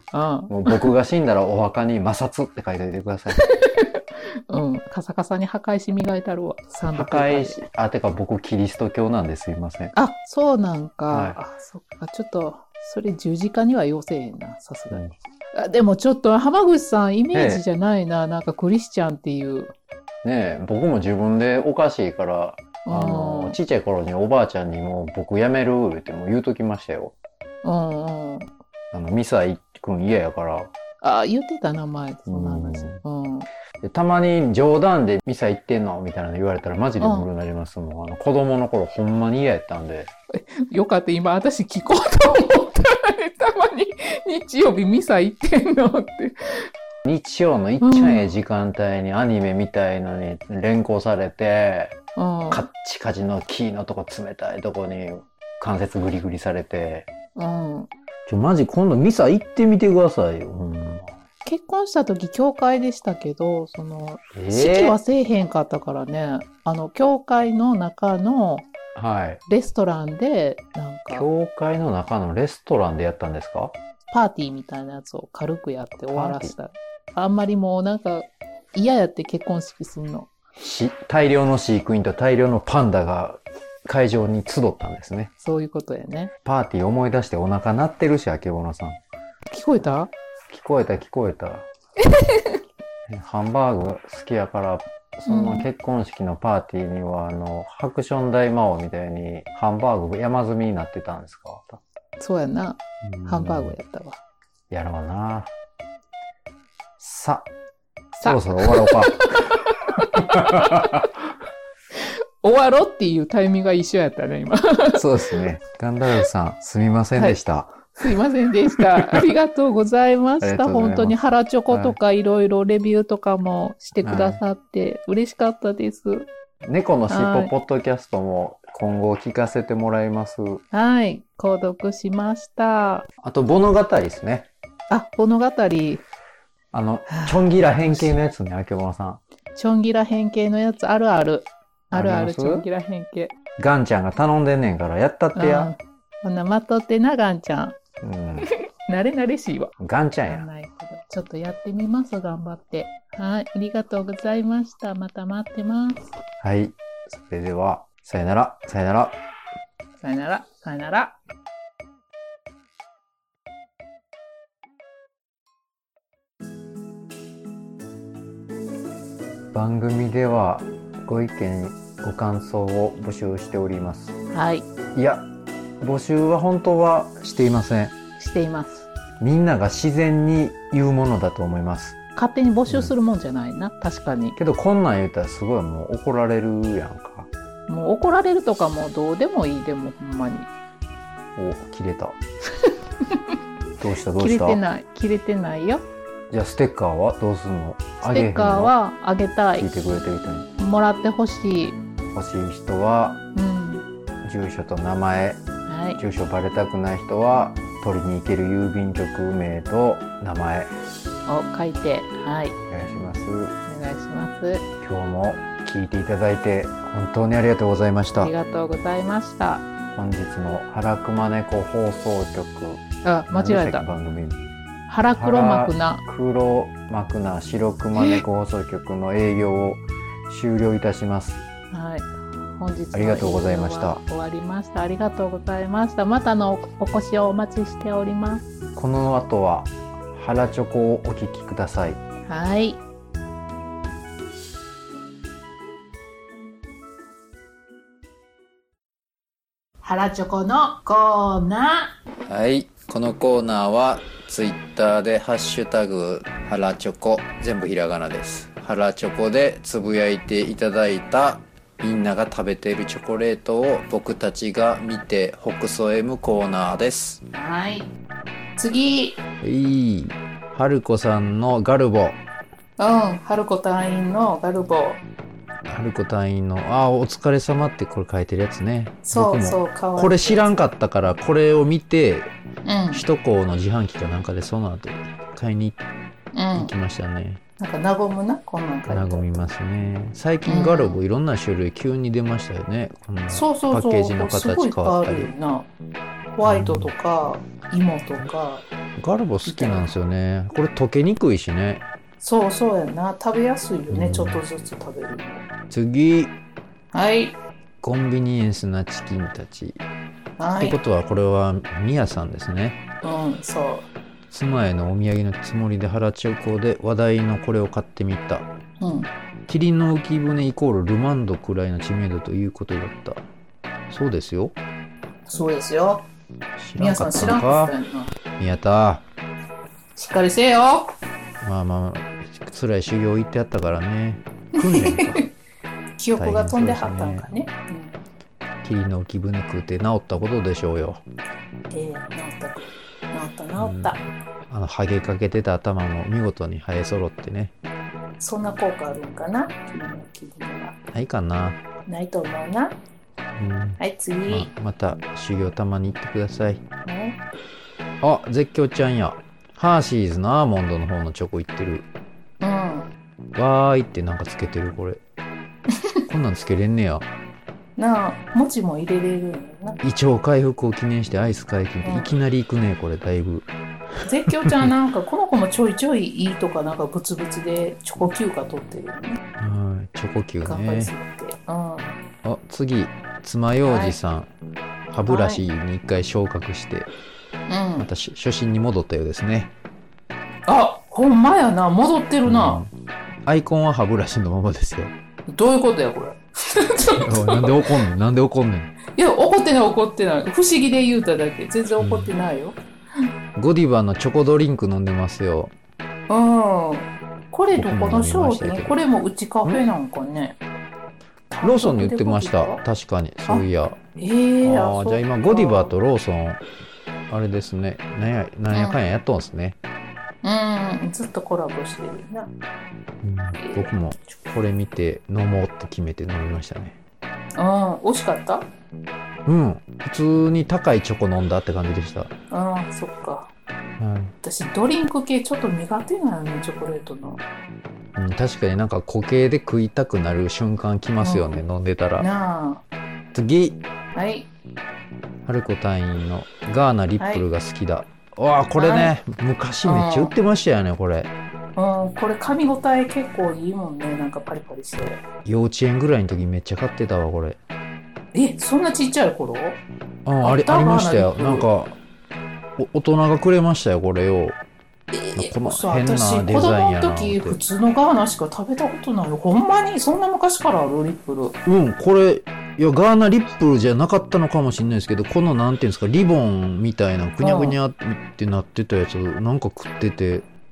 うん。もう僕が死んだらお墓に摩擦って書いておいてください。うん、カサカサに破壊し磨いたるわ。サン破ドペーパーで壊し、あ、てか僕キリスト教なんですいません。あ、そうなんか。はいあ、そっか。ちょっと、それ十字架には要せえへんな、さすうがに。んあでもちょっと、浜口さん、イメージじゃないな。なんか、クリスチャンっていう。ねえ、僕も自分でおかしいから、あうんの、ちっちゃい頃におばあちゃんにも僕辞めるってもう言うときましたよ。うんうん。あの、ミサ行くん嫌やから。あ、言ってた名前、その話。うん。でたまに冗談でミサ行ってんのみたいなの言われたらマジで無理になりますもん。あの子供の頃ほんまに嫌やったんで。よかった、今、私聞こうと思ったらね、たまに日曜日ミサ行ってんのって。日曜のいっちゃええ時間帯にアニメみたいのに連行されて、うん。カッチカチの木のとこ冷たいとこに関節グリグリされて。うん。ちょ、マジ今度ミサ行ってみてくださいよ。ほんま結婚した時、教会でしたけど、その、え式ははせえへんかったからね、あの、教会の中のはい。レストランで、なんか、教会の中のレストランでやったんですかパーティーみたいなやつを軽くやって終わらした。あんまりもうなんか、嫌やって結婚式すんの。し大量の飼育員と大量のパンダが会場に集ったんですね。そういうことやね。パーティー思い出してお腹鳴ってるし、あけぼのさん。聞こえた聞こえた聞こ えた。ハンバーグ好きやから、その結婚式のパーティーには、あの、ハクション大魔王みたいに、ハンバーグ山積みになってたんですかそうやな。ハンバーグや。やったわ。やろうな。さ、そさろあ、そろ終わろうか。終わろっていうタイミングが一緒やったね、今。 そうですね。ガンダルフさん、すみませんでした。すいませんで した。ありがとうございまありした。がとうございます本当に腹チョコとかいろいろレビューとかもしてくださって嬉しかったです。はい。猫のしっはいぽポッドキャストも今後聞かせてもらいます。購読しました。あと物語ですね。あ、物語、ちあのはあ、ちょんぎら変形のやつね、あけぼのさん。ょんぎら変形のやつあるある。あるあありまる、すちょんぎら変形。ガンちゃんが頼んでんねんから、やったってうんや。ほな、まとってな、ガンちゃん。うん。慣れ慣れしいわ。ガンちゃんわかんや。ないけどちょっとやってみます、頑張って。はい、ありがとうございました。また待ってます。はい。それでは、さよなら、さよなら。さよなら、さよなら。番組では、ご意見、ご感想を募集しております。はい、いや、募集は本当はしていません。しています。みんなが自然に言うものだと思います。勝手に募集するもんじゃないな、確かに。けど、こんなん言うたらすごいもう怒られるやんか。もう怒られるとかもどうでもいいでもほんまに。お 切れたどうしたどう切れしてたない、切れてないよ。じゃあステッカーはどうすんのステッカーはあげたあげへんいの聞い。てくれてる人にもらってほしい。う欲しい人はん。住所と名前はい。住所バレたくない人は取りに行ける郵便局名と名前を書いて、はい。お願いしますお願いします。今日も聞いていただいて本当にありがとうございましあたりがとうございました。本日の原熊猫放送局あ、間違え何でしたっけた。番組腹黒幕な。黒幕な白熊猫放送局の営業を終了いたしますはい。本日のありがとうございました営業は終わりました。ありがとうございました。またのお越しをお待ちしております。この後は腹チョコをお聞きください。はい。腹チョコのコーナはい、このコーナーはツイッターでハッシュタグ腹チョコ全部ひらがなです。腹チョコでつぶやいていただいたみんなが食べているチョコレートを僕たちが見て北総 M コーナーです。ー。はい。次。はい、はるこさんのガルボ。うん。春子隊員のガルボ。はるこ隊員の、ああ、お疲れ様ってこれ書いてるやつね。そう僕もそう、かわいい。これ知らんかったから、これを見て、うん。首都高の自販機かなんかでその後買いにうん。な行んきましたね、か、なごむな、こんなん書いて和みますね最近ガロボいろんな種類急に出ましたよね、こんなそうそうそう。パッケージの形すごいいっぱい変わあったるりよな。ホワイトとか、芋とか。ガロボ好きなんですよねこれ溶けにくいしねそうそうやな。食べやすいよね。うんちょっとずつ食べる。次はい。コンビニエンスなチキンたち、はっいて。ことはこれはミヤさんですねうん、そう。妻へのお土産のつもりで原中高で話題のこれを買ってみたうん。キリンの浮き船イコールルマンドくらいの知名度ということだったそうですよそうですよ。知ら皆んかさんっ知たらのんかっかたやな。宮田しっかりせえよ。まあまあ辛い修行行ってあったからね訓練 か記憶が飛んではったんかね。霧の浮き船食うて治ったことでしょうようん、ええ治ったく。治った治った。あのハゲかけてた頭も見事に生え揃ってねそんな効果あるんかな君の気分は。ないかなないと思うな。うんはい、次。まあまた修行たまに行ってくださいねあ絶叫ちゃんやハーシーズのアーモンドの方のチョコいってるうん。わーいってなんかつけてる これこんなんつけれんねやなあ、文字も入れれるんやな。胃腸回復を記念してアイス解禁っていきなり行くねこれだいぶ絶叫ちゃんなんか、この子もちょいちょいいいとか、なんかブツブツでチョコ休暇取ってるよね。はいチョコ Q 頑張りねすぎて。うん。あ次爪楊枝さん、歯ブラシに一回昇格して、うまん。たし初心に戻ったようですね、あ、ほんまやな。戻ってるな。うんアイコンは歯ブラシのままですよどういうことや、これ。おいなんで 怒んねんなんで怒んねんいや、怒ってない、怒ってない。不思議で言うただけ。全然怒ってないよ。ゴディバのチョコドリンク飲んでますようん。これどこの商僕も飲みましたけ品どこれもうちカフェなんかね。ローソンに売ってました確かにそういやええああじゃあ今ゴディバと。ローソンあれですねなんやなんやかんややっとんすね、うん、ずっとコラボしてるな。うん僕もこれ見て飲もうって決めて飲みましたねうん、美味しかったうん普通に高いチョコ飲んだって感じでした、はうん、そっか。い私、ドリンク系ちょっと苦手なのね、チョコレートの。うん、確かになんか固形で食いたくなる瞬間きますよね、飲んでたらな次あ。はい。春子隊員のガーナリップルが好きだ、わあこれね、昔めっちゃ売ってましたよねこれうん、これ噛み応え結構いいもんね。なんかパリパリして。幼稚園ぐらいの時めっちゃ買ってたわこれえ、そんなちっちゃい頃ああああっりたありましたよガーナなリップんルかお大人がくれましたよこれをえこのそう変な私デザイン子やな供の時普通のガーナしか食べたことないよほんまにそんな昔からあるリップルうんこれいやガーナリップルじゃなかったのかもしれないですけどこのなんていうんですかリボンみたいなぐにゃぐにゃってなってたやつなんか食ってて